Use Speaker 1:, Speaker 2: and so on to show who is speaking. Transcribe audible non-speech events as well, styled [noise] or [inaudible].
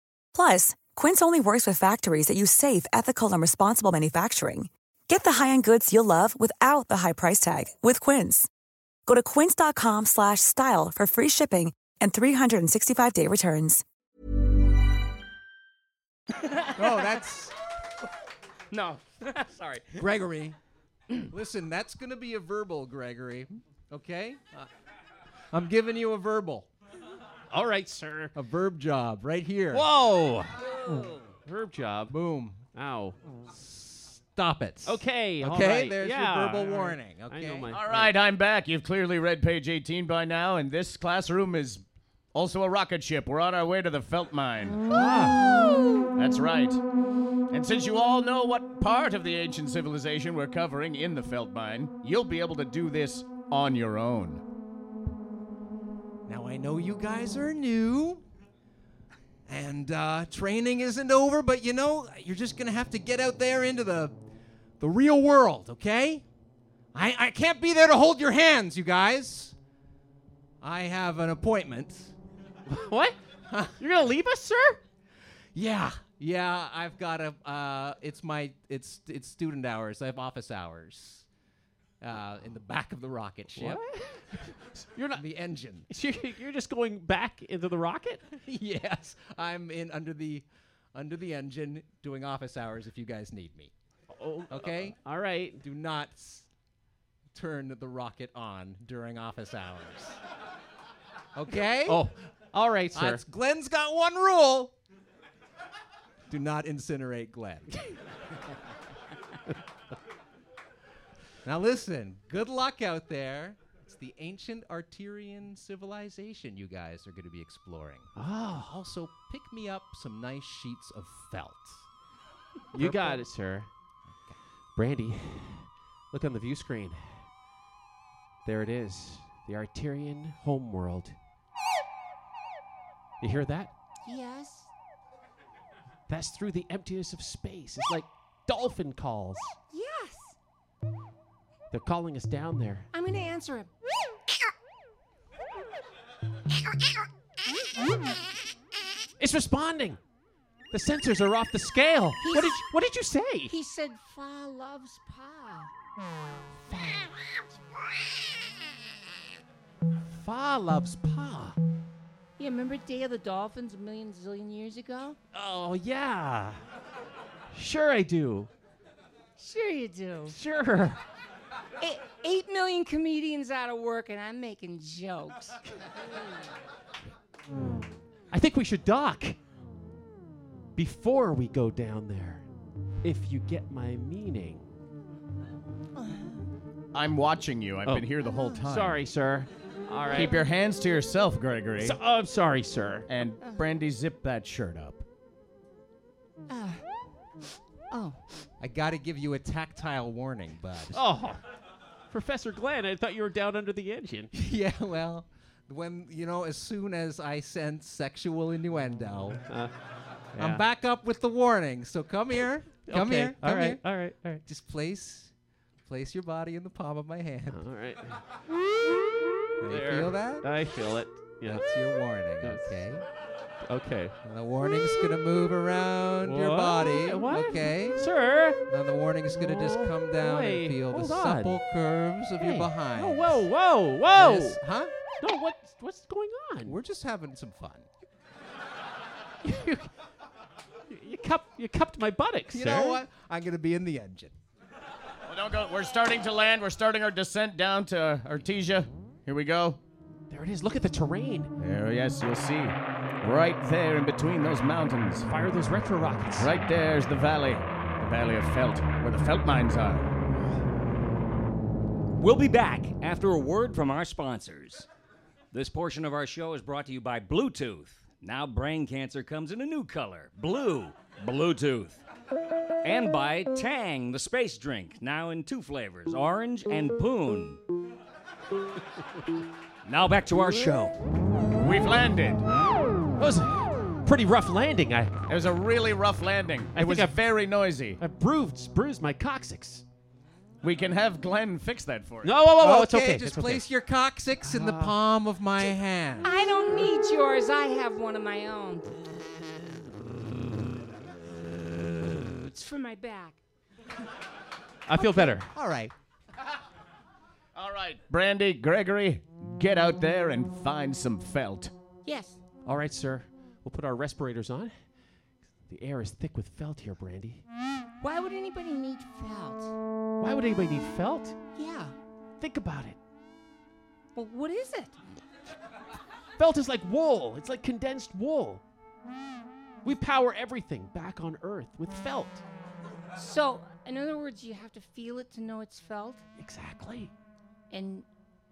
Speaker 1: Plus, Quince only works with factories that use safe, ethical, and responsible manufacturing. Get the high-end goods you'll love without the high price tag with Quince. Go to quince.com/style slash style for free shipping and 365-day returns.
Speaker 2: Oh, that's
Speaker 3: [laughs]
Speaker 4: no, sorry.
Speaker 2: Gregory. Listen, that's going to be a verbal, Gregory. Okay? Uh, I'm giving you a verbal.
Speaker 3: All right, sir.
Speaker 2: A verb job right here.
Speaker 3: Whoa. Verb job.
Speaker 2: Boom.
Speaker 3: Ow.
Speaker 2: Stop it.
Speaker 3: Oh. Okay. all
Speaker 5: Okay,
Speaker 3: right,
Speaker 5: there's your
Speaker 3: yeah,
Speaker 5: verbal
Speaker 3: all right.
Speaker 5: warning,
Speaker 3: I know
Speaker 5: okay?
Speaker 3: my-
Speaker 5: All right, I'm back. You've clearly read page 18 by now, and this classroom is also a rocket ship. We're on our way to the felt mine. That's right. And since you all know what part of the ancient civilization we're covering in the felt mine, you'll be able to do this on your own.
Speaker 2: Now I know you guys are new, and uh, training isn't over, but you know you're just gonna have to get out there into the the real world, okay? I I can't be there to hold your hands, you guys. I have an appointment.
Speaker 3: [laughs] What? You're gonna leave us, sir?
Speaker 2: Yeah, yeah. I've got a. Uh, it's my. It's it's student hours. I have office hours. Uh, in the back of the rocket ship. [laughs]
Speaker 3: You're not
Speaker 2: the engine.
Speaker 3: [laughs] You're just going back into the rocket?
Speaker 2: [laughs] yes, I'm in under the under the engine doing office hours if you guys need me.
Speaker 3: Oh,
Speaker 2: Okay?
Speaker 3: all right.
Speaker 2: Do not s- turn the rocket on during office hours. Okay?
Speaker 3: Oh, all right, sir.
Speaker 2: That's- Glenn's got one rule. Do not incinerate Glenn. [laughs] now listen, good luck out there. It's the ancient Arturian civilization you guys are going to be exploring.
Speaker 3: Ah.
Speaker 2: Also, pick me up some nice sheets of felt.
Speaker 3: You got
Speaker 2: Purple.
Speaker 3: it, sir. Brandy, look on the view screen. There it is. The Arterian homeworld. You hear that?
Speaker 6: Yes.
Speaker 3: That's through the emptiness of space. It's like dolphin calls.
Speaker 7: Yes.
Speaker 3: They're calling us down there.
Speaker 6: I'm gonna answer him.
Speaker 3: It's responding. The sensors are off the scale. What did you, what did you say?
Speaker 6: He said, "Fa loves pa."
Speaker 3: Fa loves pa.
Speaker 6: Yeah, remember Day of the Dolphins a million zillion years ago?
Speaker 3: Oh yeah. Sure I do.
Speaker 6: Sure you do.
Speaker 3: Sure.
Speaker 6: Eight, eight million comedians out of work, and I'm making
Speaker 3: [laughs]
Speaker 6: jokes.
Speaker 3: I think we should dock before we go down there, if you get my meaning.
Speaker 5: I'm watching you. I've
Speaker 3: Oh.
Speaker 5: been here the whole time.
Speaker 3: Sorry, sir. All right.
Speaker 5: Keep your hands to yourself, Gregory.
Speaker 3: So- I'm sorry, sir.
Speaker 5: And Brandy, zip that shirt up.
Speaker 6: Uh, oh.
Speaker 2: I gotta give you a tactile warning, bud.
Speaker 3: Oh, Professor Glenn, I thought you were down under the engine.
Speaker 2: [laughs] Yeah, well, when you know, as soon as I sense
Speaker 3: [laughs]
Speaker 2: sexual innuendo,
Speaker 3: Uh, yeah.
Speaker 2: I'm back up with the warning. So come here, come
Speaker 3: Okay,
Speaker 2: here,
Speaker 3: all
Speaker 2: come
Speaker 3: right,
Speaker 2: here.
Speaker 3: all right, all right.
Speaker 2: Just place, place your body in the palm of my hand.
Speaker 3: All right.
Speaker 2: You feel that?
Speaker 3: I feel it. Yeah.
Speaker 2: That's your warning.
Speaker 3: That's-
Speaker 2: Okay.
Speaker 3: Okay.
Speaker 2: And the warning's gonna move around your
Speaker 3: What?
Speaker 2: body.
Speaker 3: What?
Speaker 2: Okay.
Speaker 3: Sir.
Speaker 2: Then the warning's gonna just come down
Speaker 3: Wait,
Speaker 2: and feel the
Speaker 3: hold on.
Speaker 2: supple curves of
Speaker 3: Hey,
Speaker 2: your behind.
Speaker 3: no, whoa, whoa, whoa.
Speaker 2: This- huh?
Speaker 3: No, what, what's going on?
Speaker 2: We're just having some fun.
Speaker 3: You cup, you cupped my buttocks,
Speaker 2: You
Speaker 3: sir.
Speaker 2: know what? I'm gonna be in the engine.
Speaker 5: Well, don't go. We're starting to land. We're starting our descent down to Artesia. Here we go.
Speaker 3: There it is. Look at the terrain.
Speaker 5: There, yes, you'll see. Right there in between those mountains.
Speaker 3: Fire those retro rockets.
Speaker 5: Right there's the valley. The valley of felt, where the felt mines are.
Speaker 8: [laughs] We'll be back after a word from our sponsors. This portion of our show is brought to you by Bluetooth. Now brain cancer comes in a new color blue, Bluetooth. [laughs] And by Tang, the space drink, now in two flavors orange and poon. Now back to our show.
Speaker 5: We've landed.
Speaker 3: That was a pretty rough landing. I,
Speaker 5: It was a really rough landing.
Speaker 3: I
Speaker 5: it was
Speaker 3: think I-
Speaker 5: very noisy.
Speaker 3: I bruised, bruised my coccyx.
Speaker 5: We can have Glenn fix that for you.
Speaker 3: No, whoa, whoa, whoa, it's okay.
Speaker 2: Just
Speaker 3: it's okay. Uh,
Speaker 2: place your coccyx in the palm of my hand.
Speaker 6: I don't need yours. I have one of my own. It's for my back.
Speaker 3: I feel better.
Speaker 2: All right.
Speaker 5: All right, Brandy, Gregory, get out there and find some felt.
Speaker 6: Yes.
Speaker 3: All right, sir. We'll put our respirators on. The air is thick with felt here, Brandy.
Speaker 6: Why would anybody need felt?
Speaker 3: Why would anybody need felt?
Speaker 6: Yeah.
Speaker 3: Think about it.
Speaker 6: Well, what is it?
Speaker 3: Felt is like wool. It's like condensed wool. We power everything back on Earth with felt.
Speaker 6: So, in other words, you have to feel it to know it's felt,
Speaker 3: Exactly.
Speaker 6: and